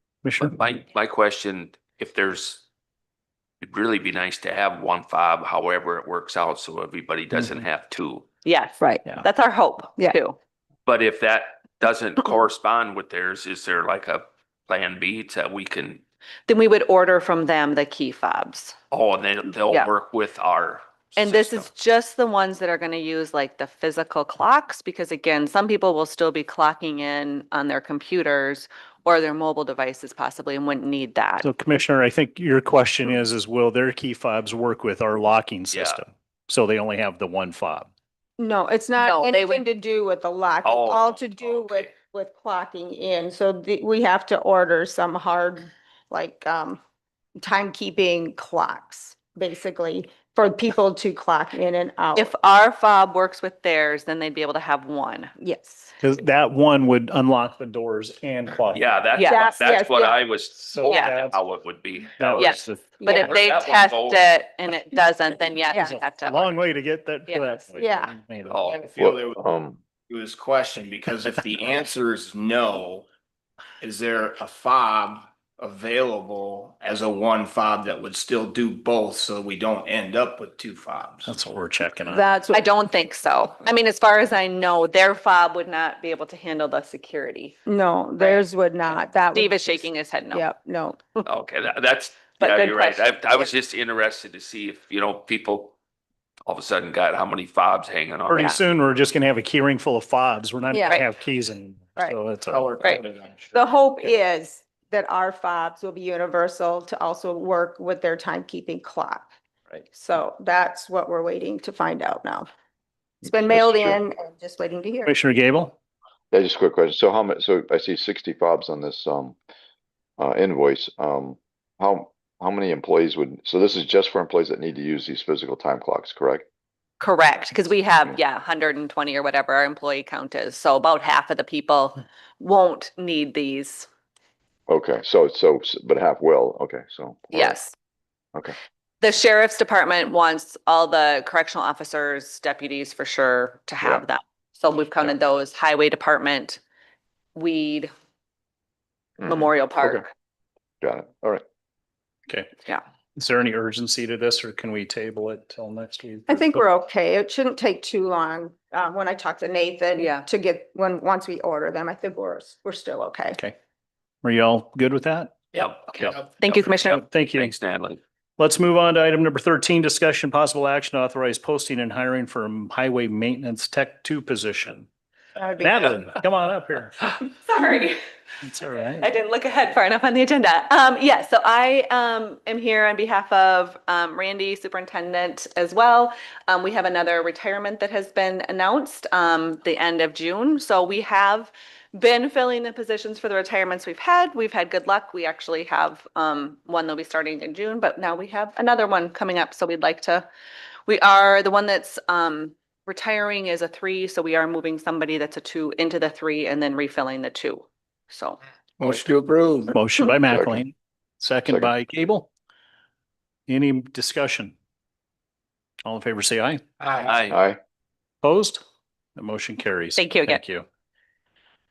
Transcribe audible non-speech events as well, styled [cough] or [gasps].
Commissioner? My, my question, if there's, it'd really be nice to have one fob, however it works out, so everybody Mm-hmm. doesn't have two. Yes, right. Yeah. that's our hope Yeah. too. But if that [laughs] doesn't correspond with theirs, is there like a plan B that we can, Then we would order from them the key fobs. oh, and then they'll Yeah. work with our. And this system. is just the ones that are going to use like the physical clocks, because again, some people will still be clocking in on their computers or their mobile devices possibly and wouldn't need that. So Commissioner, I think your question is, is will their key fobs work with our locking Yeah. system? So they only have the one fob. No, it's No, not they would- anything to do with the lock, it's Oh, all to do with, okay. with clocking in. So the, we have to order some hard, like, um, timekeeping clocks, basically, for people to clock in and out. If our fob works with theirs, then they'd be able to have one. Yes. Cause that one would unlock the doors and clock. Yeah, Yeah. that's, Yes, that's yes, what yeah. I was, So Yeah. that's- how it would be. that Yeah. was the But if Yeah. they That one test goes- it and it doesn't, then Yeah. yes, you have to. long way to get that. to that Yes. point. Yeah. Made it. Oh, I feel there Well, Um, to his question, because if the answer is no, is there a fob available as a one fob that would still do both so we don't end up with two fobs? That's what we're checking on. That's, I what- don't think so. I mean, as far as I know, their fob would not be able to handle the security. no, theirs would not, that. would Steve is just- shaking his head no. Yep, no. Okay, that, that's, But yeah, good you're right. I, question. I was just interested to see if, you know, people all of a sudden got how many fobs hanging on. Pretty their- soon, we're just gonna have a key ring full of fobs. We're not Yeah. gonna have keys in. Right. So it's a, Color Right. coded, I'm sure. The hope is that our fobs will be universal to also work with their timekeeping clock. Right. So that's what we're waiting to find out now. It's been mailed in and just waiting to hear. Commissioner Gable? yeah, just a quick question. So how much, so I see sixty fobs on this, um, uh, invoice. Um, how, how many employees would, so this is just for employees that need to use these physical time clocks, correct? Correct, because we have, Okay. yeah, hundred and twenty or whatever our employee count is, so about half of the people won't need these, Okay, so, so, but half will, okay, so. all right. yes. Okay. The sheriff's department wants all the correctional officers, deputies for sure to have them, so we've counted those, highway department, weed, Mhm, Memorial Park. Got it, all right. Okay. Yeah. Is there any urgency to this or can we table it till next week? I think we're okay. It shouldn't take too long. Um, when I talk to Nathan. Yeah. To get, when, once we order them, I think we're, we're still okay. Okay. Are y'all good with that? Yeah. Yeah. Thank you, Commissioner. Thank you. Thanks, Natalie. Let's move on to item number thirteen, discussion possible action to authorize posting and hiring for a highway maintenance tech two position. That would be- Madeline, come on up here. [gasps] Sorry. It's all right. I didn't look ahead far enough on the agenda. Um, yeah, so I, um, am here on behalf of, um, Randy Superintendent as well. Um, we have another retirement that has been announced, um, the end of June. So we have been filling the positions for the retirements we've had. We've had good luck. We actually have, um, one that'll be starting in June, but now we have another one coming up. So we'd like to, we are, the one that's, um, retiring is a three, so we are moving somebody that's a two into the three and then refilling the two. So. Motion to approve. Motion by Second. McElhaney, second Second. by Gable. Any discussion? All in favor, say aye. Aye. Aye, Opposed? The motion carries. Thank you again. Thank you.